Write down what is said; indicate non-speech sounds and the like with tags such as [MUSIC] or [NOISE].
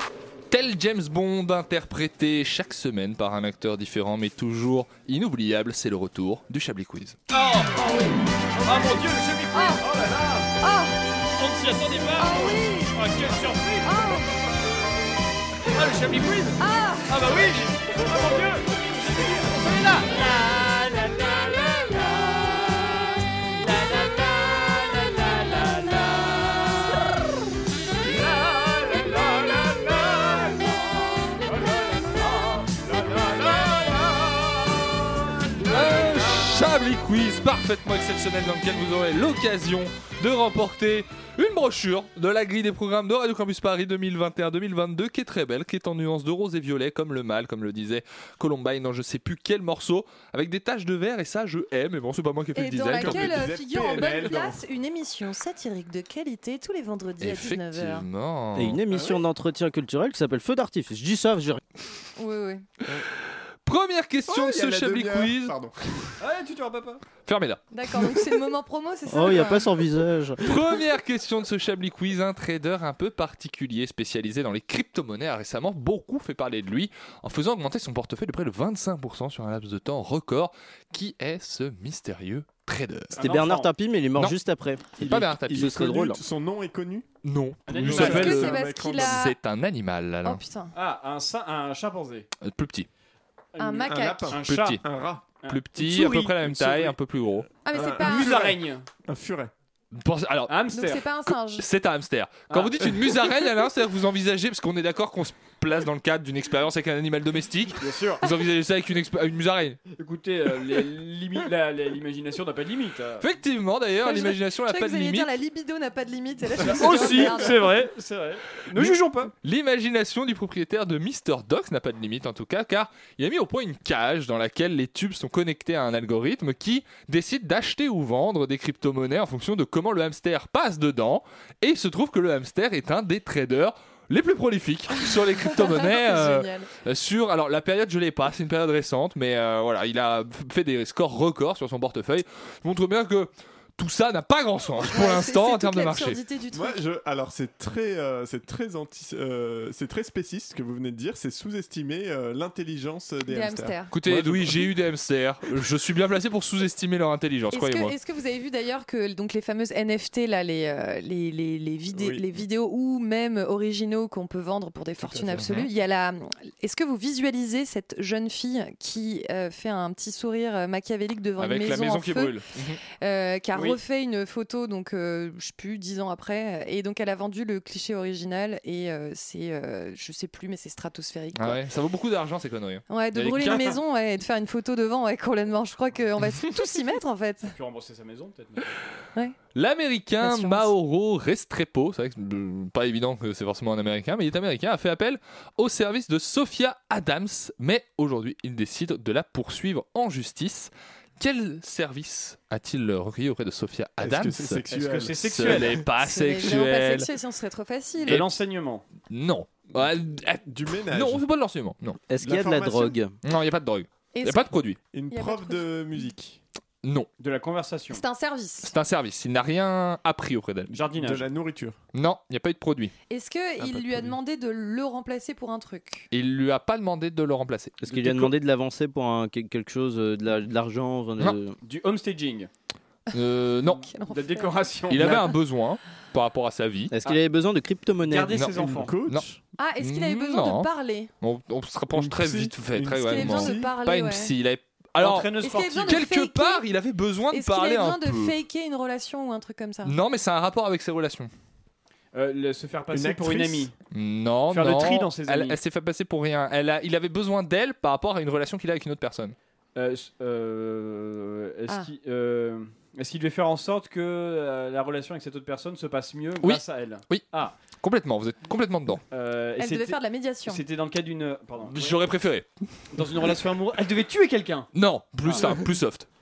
Tel James Bond interprété chaque semaine par un acteur différent mais toujours inoubliable, c'est le retour du Chablis Quiz. Ah. Ah. Un Chablis Quiz parfaitement exceptionnel dans lequel vous aurez l'occasion de remporter une brochure de la grille des programmes de Radio Campus Paris 2021-2022 qui est très belle, qui est en nuances de rose et violet comme le mal, comme le disait Columbine dans je sais plus quel morceau, avec des taches de vert et ça je aime, mais bon c'est pas moi qui ai fait Et le dans design. laquelle comme le disait figure en bonne PLL dans- place une émission satirique de qualité tous les vendredis à 19h. Effectivement. Et une émission d'entretien culturel qui s'appelle Feu d'artifice. Je dis ça, je... Oui, oui. Première question Oh, de il y a ce la Chablis demi-heure. Quiz. Pardon. Ouais, tu te rappelles pas Fermez-la. D'accord, donc c'est le moment promo, c'est ça Oh, il n'y a quoi pas son visage. Première question de ce Chablis Quiz, un trader un peu particulier spécialisé dans les crypto-monnaies a récemment beaucoup fait parler de lui en faisant augmenter son portefeuille de près de 25% sur un laps de temps record. Qui est ce mystérieux trader C'était Un Bernard enfant. Tapie, mais il est mort Non. juste après. C'est pas Bernard Tapie. Ce serait Connu, drôle. Son nom est connu. Non. Un Il animal. Est-ce s'appelle- que Appelle, c'est euh, parce mec qu'il random. a... C'est un animal, Oh Alain. putain, Ah, un, sa- un chimpanzé. Euh, Plus petit. un Une- Un macaque. lapin. Un Plus Oh, chat. petit. Un rat. Plus petit, souris, à peu près la une même taille, souris. un peu plus gros. Ah mais Un- c'est Une pas... musaraigne. Un furet. Pense- Alors, Un Donc hamster. c'est pas un singe. c'est un hamster. Quand Ah. vous dites une musaraigne, Alain, c'est-à-dire que vous envisagez, parce qu'on est d'accord qu'on se place dans le cadre d'une expérience avec un animal domestique Bien sûr. Vous envisagez ça avec une, exp- une musaraigne Écoutez, euh, les limi- la- la- l'imagination n'a pas de limite. euh. Effectivement, d'ailleurs, Ouais, je- l'imagination Je n'a croyais pas de que vous alliez limite. dire la libido n'a pas de limite. Et là, je me suis dit, Aussi, merde. c'est vrai, c'est vrai. Ne Mais- jugeons pas. L'imagination du propriétaire de Mr. Doc n'a pas de limite en tout cas, car il a mis au point une cage dans laquelle les tubes sont connectés à un algorithme qui décide d'acheter ou vendre des crypto-monnaies en fonction de comment le hamster passe dedans. Et il se trouve que le hamster est un des traders les plus [LAUGHS] prolifiques sur les crypto-monnaies. Ah, C'est euh, génial. euh, sur, alors la période je l'ai pas, c'est une période récente, mais euh, voilà, il a f- fait des scores records sur son portefeuille. Ça montre bien que tout ça n'a pas grand sens pour Ouais, c'est- l'instant c'est en termes toute de marché. l'absurdité du Moi, truc. je, alors c'est très, euh, c'est très anti, euh, c'est très spéciste ce que vous venez de dire. C'est sous-estimer euh, l'intelligence des, Des hamsters. hamsters. Écoutez, Moi, je- Edoui, j'ai eu des hamsters. Je suis bien placé pour sous-estimer leur intelligence, Est-ce que, croyez-moi. est-ce que vous avez vu d'ailleurs que donc les fameuses NFT là, les euh, les, les, les, vidé- Oui. les vidéos ou même originaux qu'on peut vendre pour des fortunes fait. absolues. Il y a la. Est-ce que vous visualisez cette jeune fille qui euh, fait un petit sourire euh, machiavélique devant Avec une la maison, maison en qui feu, brûle. euh, qui a Oui. refait une photo donc euh, je sais plus dix ans après et donc elle a vendu le cliché original et euh, c'est euh, je sais plus mais c'est stratosphérique. Ah quoi. ouais, ça vaut beaucoup d'argent ces conneries. hein. Ouais, de Il y a brûler les une maison ouais, et de faire une photo devant, ouais, complètement. Je crois [LAUGHS] qu'on va tous y mettre en fait. Tu rembourser sa maison peut-être. L'américain L'assurance. Mauro Restrepo, c'est vrai que c'est, euh, pas évident que c'est forcément un américain, mais il est américain, a fait appel au service de Sophia Adams, mais aujourd'hui il décide de la poursuivre en justice. Quel service a-t-il recueilli auprès de Sophia Est-ce que Adams c'est Ce Est-ce sexuel que c'est n'est sexuel pas C'est évidemment pas Ah, sexuel. sexuel, sinon ce serait trop facile. De l'enseignement. Non. Ah, ah, Du ménage. Non, c'est pas de l'enseignement. Non, Est-ce qu'il y a de la L'information. drogue il n'y a pas de drogue. Il n'y Est-ce a pas de produit. Une Y a pas prof de de musique. Non. De la conversation. C'est un service. C'est un service. Il n'a rien appris auprès d'elle. De Jardinage. la nourriture. Non, il n'y a pas eu de produit. Est-ce que Ah, pas il de lui a problème. demandé de le remplacer pour un truc Il lui a pas demandé de le remplacer. Est-ce qu'il lui a demandé de l'avancer pour un- quel- quelque chose, euh, de la- de l'argent enfin, de- Du homestaging. Euh, non. Quel De la enfer. décoration. Il avait un besoin par rapport à sa vie. Est-ce qu'il avait besoin de crypto-monnaie Garder Non. ses enfants. Coach. Non. Ah, est-ce qu'il avait besoin Non. de parler On, on se rapproche Une très psy, vite fait. une Très psy. Est-ce qu'il avait vraiment. besoin de parler Pas une ouais. psy. Il avait... Alors, Entraîneuse Est-ce qu'il y a sportive. besoin de quelque faker part, il avait besoin de Est-ce qu'il parler avait besoin un de peu. faker une relation ou un truc comme ça Non, mais c'est un rapport avec ses relations. Euh, le- se faire passer Une pour une actrice. amie. Non, Faire le Oh non. tri dans ses elle amis. elle s'est fait passer pour rien. Elle a- il avait besoin d'elle par rapport à une relation qu'il a avec une autre personne. Euh, s- euh, Est-ce Ah. qu'il euh, est-ce qu'il devait faire en sorte que euh, la relation avec cette autre personne se passe mieux Oui. grâce à elle Complètement, vous êtes complètement dedans. Euh, et Elle devait c'était- faire de la médiation. C'était dans le cadre d'une. Pardon. J'aurais préféré. Dans une relation amoureuse. Elle devait tuer quelqu'un. Non, plus Ah. simple, plus soft.